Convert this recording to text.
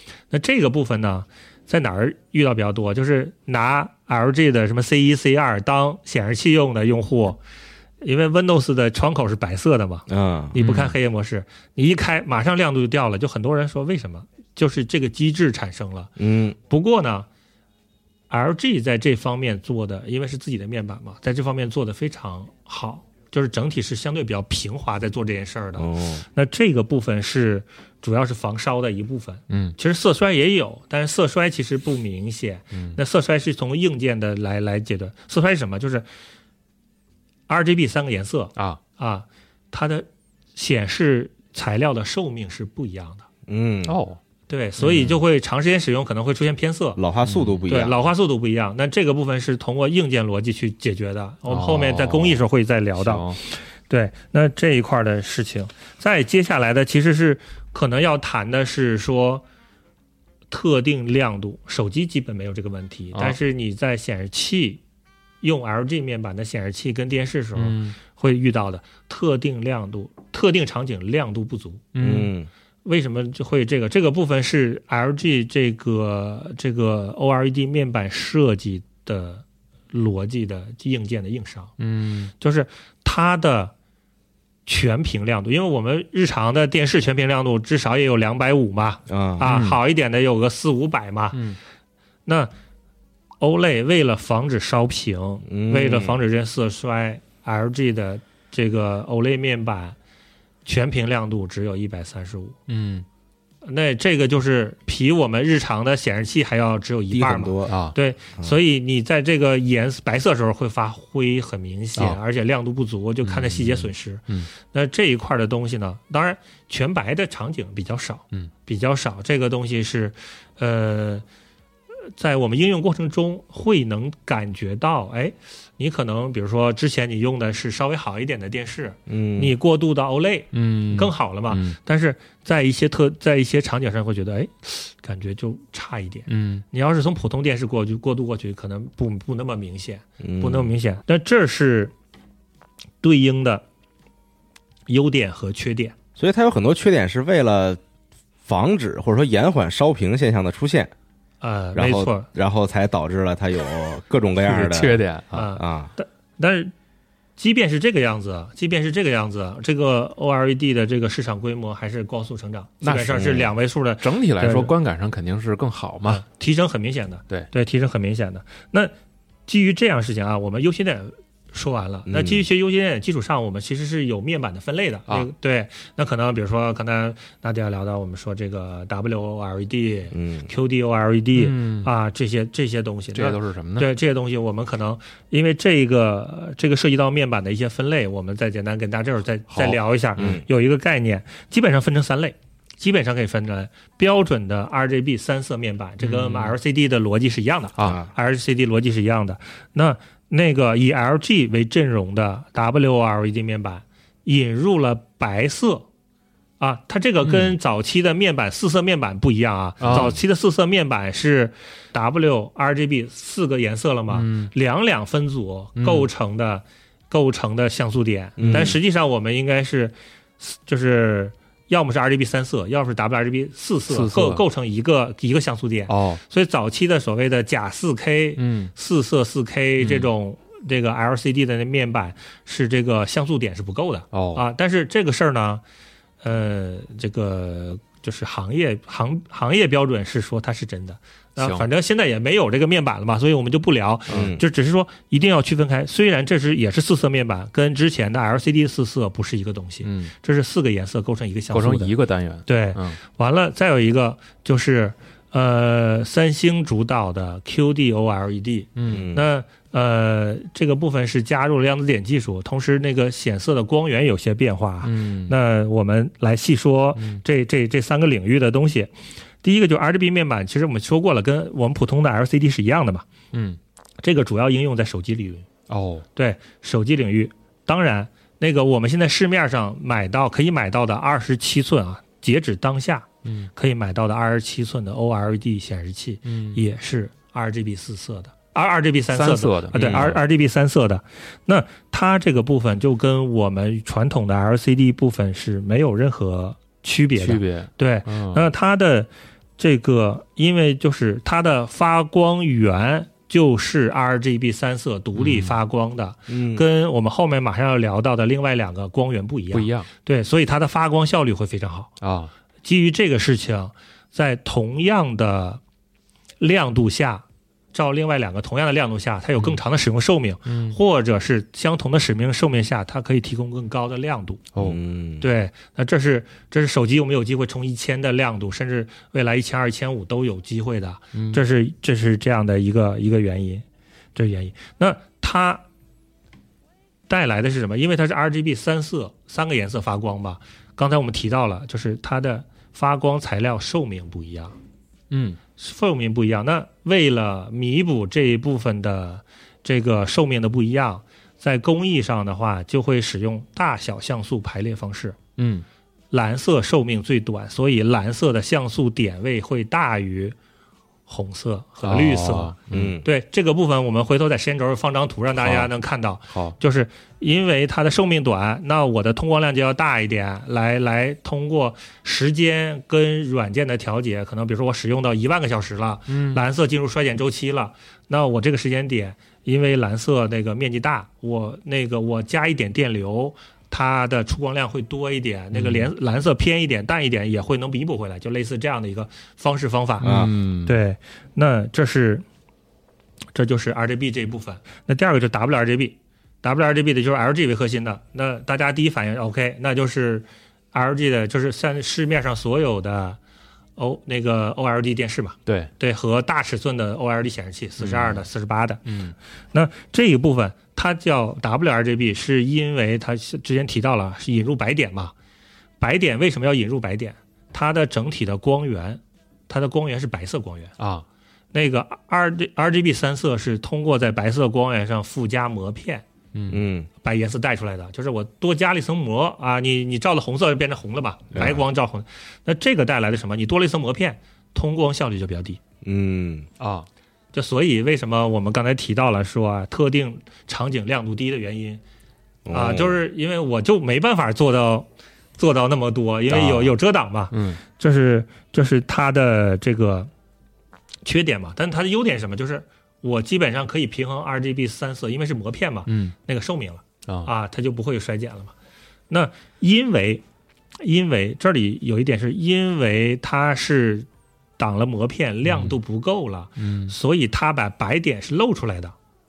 那这个部分呢，在哪儿遇到比较多？就是拿 LG 的什么 C 一、C 二当显示器用的用户，因为 Windows 的窗口是白色的嘛，嗯你不看黑夜模式，你一开马上亮度就掉了，就很多人说为什么？就是这个机制产生了。嗯不过呢，LG 在这方面做的，因为是自己的面板嘛，在这方面做的非常好，就是整体是相对比较平滑在做这件事儿的。哦那这个部分是主要是防烧的一部分。嗯，其实色衰也有，但是色衰其实不明显。嗯，那色衰是从硬件的来来解决。色衰是什么？就是 R G B 三个颜色啊，啊，它的显示材料的寿命是不一样的。嗯，哦，对，所以就会长时间使用可能会出现偏色。老化速度不一嗯对，样。老化速度不一样，那这个部分是通过硬件逻辑去解决的。哦我们后面在工艺时候会再聊到。行对，那这一块儿的事情，再接下来的其实是可能要谈的是说特定亮度，手机基本没有这个问题，哦啊但是你在显示器用 LG 面板的显示器跟电视时候嗯会遇到的特定亮度、特定场景亮度不足。嗯嗯为什么就会这个？这个部分是 LG 这个这个 OLED 面板设计的逻辑的硬件的硬伤。嗯就是它的全屏亮度，因为我们日常的电视全屏亮度至少也有两百五嘛，啊，啊，嗯好一点的有个四五百嘛。嗯那 OLED 为了防止烧屏，嗯为了防止这色衰，LG 的这个 OLED 面板全屏亮度只有一百三十五，嗯那这个就是比我们日常的显示器还要只有一低半很嘛。多，啊，对，所以你在这个颜色白色时候会发灰很明显，啊而且亮度不足，就看它细节损失。嗯嗯那这一块的东西呢，当然全白的场景比较少，嗯，比较少。这个东西是，呃，在我们应用过程中会能感觉到，哎，你可能比如说之前你用的是稍微好一点的电视，嗯，你过渡到 OLED 嗯，E 更好了嘛，嗯但是在一些特在一些场景上会觉得，哎，感觉就差一点。嗯你要是从普通电视过去过渡过去，可能不不那么明显，嗯不那么明显。那这是对应的优点和缺点。所以它有很多缺点是为了防止或者说延缓烧屏现象的出现，呃，没然后啊错，然后才导致了它有各种各样的 缺点啊，啊、啊，但是即便是这个样子，即便是这个样子，这个 OLED 的这个市场规模还是高速成长，基那本上是是两位数的整体来说对观感上肯定是更好嘛啊，，提升很明显的，对对，提升很明显的。那基于这样事情啊，我们优缺点说完了。嗯那基于学优缺点的基础上，我们其实是有面板的分类的啊那个对，那可能比如说刚才大家聊到，我们说这个 E WOLED、嗯 QDOLED、嗯，啊这些这些东西，这些都是什么那呢？对这些东西，我们可能因为这个这个涉及到面板的一些分类，我们再简单跟大家这会儿再好再聊一下。嗯有一个概念，基本上分成三类，基本上可以分成标准的 RGB 三色面板，这跟我们 LCD 的逻辑是一样的、啊 l c d 逻辑是一样的。那那个以 LG 为阵容的 WOLED 面板引入了白色。啊，它这个跟早期的面板、四色面板不一样啊。啊早期的四色面板是 W、RGB 四个颜色了嘛，嗯两两分组嗯构成的、构成的像素点，嗯但实际上我们应该是就是要么是 RGB 三色，要么是 WRGB 四色四色构构成一个一个像素点。哦所以早期的所谓的假四 K、嗯四色四 K 嗯这种、这个 LCD 的那面板是这个像素点是不够的、哦啊。但是这个事儿呢，呃，这个。就是行业行行业标准是说它是真的，那行反正现在也没有这个面板了嘛，所以我们就不聊。嗯，就只是说一定要区分开。虽然这是也是四色面板，跟之前的 LCD 四色不是一个东西，嗯，这是四个颜色构成一个像构素成的。一个单元，对，嗯完了再有一个就是呃，三星主导的 QD-OLED，嗯嗯 E 那呃这个部分是加入了量子点技术，同时那个显色的光源有些变化。嗯，啊那我们来细说嗯这这这三个领域的东西。第一个就是 RGB 面板，其实我们说过了，跟我们普通的 LCD 是一样的嘛。嗯这个主要应用在手机领域。哦对手机领域，当然，那个我们现在市面上买到可以买到的二十七寸啊，截止当下嗯可以买到的二十七寸的 OLED 显示器嗯也是 RGB 四色的，R RGB 三色三的。色的啊，对嗯，R R G B 三色的，那它这个部分就跟我们传统的 L C D 部分是没有任何区别的。区别，对，嗯那它的这个，因为就是它的发光源就是 R G B 三色独嗯立发光的，嗯跟我们后面马上要聊到的另外两个光源不一样，不一样对，所以它的发光效率会非常好。啊，基于这个事情，在同样的亮度下，照另外两个同样的亮度下，它有更长的使用寿命，嗯或者是相同的使用寿命下，它可以提供更高的亮度。哦嗯，对，那这是这是手机有没有机会冲一千的亮度，甚至未来一千二、一千五都有机会的。嗯这是这是这样的一个一个原因，这是原因。那它带来的是什么？因为它是 RGB 三色三个颜色发光吧。刚才我们提到了，就是它的发光材料寿命不一样，嗯寿命不一样。那为了弥补这一部分的这个寿命的不一样，在工艺上的话，就会使用大小像素排列方式。嗯蓝色寿命最短，所以蓝色的像素点位会大于红色和绿色。哦嗯，对这个部分，我们回头在时间轴上放张图，让大家好能看到。好就是因为它的寿命短，那我的通过量就要大一点，来来通过时间跟软件的调节，可能比如说我使用到一万个小时了，嗯蓝色进入衰减周期了，那我这个时间点，因为蓝色那个面积大，我那个我加一点电流，它的出光量会多一点，嗯那个蓝蓝色偏一点、淡一点也会能弥补回来，就类似这样的一个方式方法。啊嗯，对，那这是这就是 RGB 这一部分。那第二个就是 WRGB。WRGB 的就是 LG 为核心的，那大家第一反应 OK，那就是 LG 的，就是像市面上所有的 O 那个 OLED 电视嘛，对，对，和大尺寸的 OLED 显示器，四十二的、四十八的嗯这一部分，它叫 WRGB，是因为它是之前提到了是引入白点嘛？白点为什么要引入白点？它的整体的光源，它的光源是白色光源。啊，那个 R RGB 三色是通过在白色光源上附加膜片，嗯嗯把颜色带出来的，就是我多加了一层膜啊，你你照了红色就变成红了嘛，对白光照红。那这个带来的什么？你多了一层膜片，通光效率就比较低。嗯啊，就所以为什么我们刚才提到了说啊，特定场景亮度低的原因啊，哦就是因为我就没办法做到做到那么多，因为有啊有遮挡嘛，嗯这是这是它的这个缺点嘛。但它的优点是什么？就是我基本上可以平衡 RGB 三色，因为是膜片嘛，嗯那个寿命了。啊啊，它就不会有衰减了嘛。那因为因为这里有一点是因为它是挡了膜片，亮度不够了，嗯所以它把白点是露出来的。